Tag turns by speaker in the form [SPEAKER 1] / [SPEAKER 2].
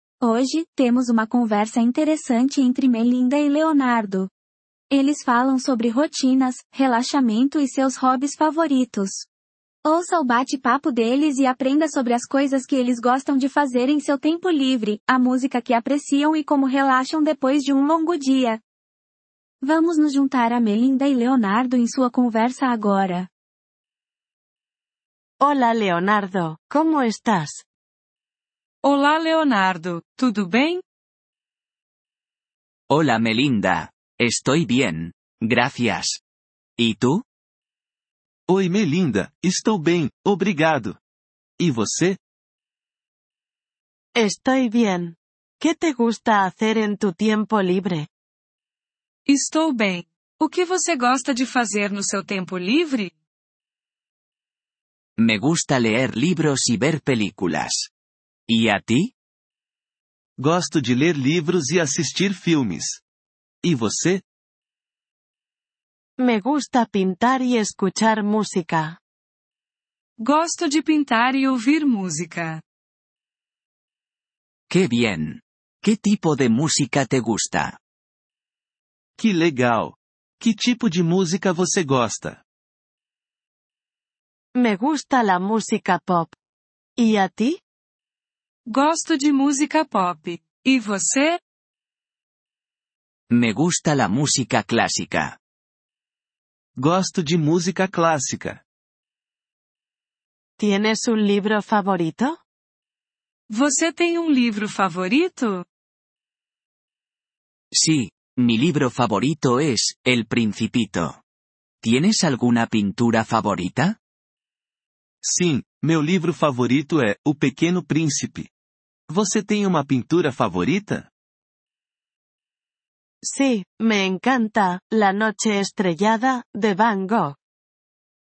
[SPEAKER 1] Hoje, temos uma conversa interessante entre Melinda e Leonardo. Eles falam sobre rotinas, relaxamento e seus hobbies favoritos. Ouça o bate-papo deles e aprenda sobre as coisas que eles gostam de fazer em seu tempo livre, a música que apreciam e como relaxam depois de um longo dia. Vamos nos juntar a Melinda e Leonardo em sua conversa agora.
[SPEAKER 2] Hola Leonardo, ¿cómo estás?
[SPEAKER 3] Olá, Leonardo, tudo bem?
[SPEAKER 4] Hola Melinda. Estoy bien. Gracias. ¿Y tú?
[SPEAKER 5] Oi, Melinda, estou bem, obrigado. E você?
[SPEAKER 2] Estoy bien. ¿Qué te gusta hacer en tu tiempo libre?
[SPEAKER 3] Estou bem. O que você gosta de fazer no seu tempo livre?
[SPEAKER 4] Me gusta leer libros y ver películas. ¿Y a ti?
[SPEAKER 5] Gosto de ler livros e assistir filmes. E você?
[SPEAKER 2] Me gusta pintar y escuchar música.
[SPEAKER 3] Gosto de pintar e ouvir música.
[SPEAKER 4] Qué bien. ¿Qué tipo de música te gusta?
[SPEAKER 5] Que legal! Que tipo de música você gosta?
[SPEAKER 2] Me gusta la música pop. ¿Y a ti?
[SPEAKER 3] Gosto de música pop. E você?
[SPEAKER 4] Me gusta la música clásica.
[SPEAKER 5] Gosto de música clássica.
[SPEAKER 2] ¿Tienes un libro favorito?
[SPEAKER 3] Você tem um livro favorito?
[SPEAKER 4] Sí, mi libro favorito es El Principito. ¿Tienes alguna pintura favorita?
[SPEAKER 5] Sim, meu livro favorito é O Pequeno Príncipe. Você tem uma pintura favorita?
[SPEAKER 2] Sí, me encanta, La Noche Estrellada, de Van Gogh.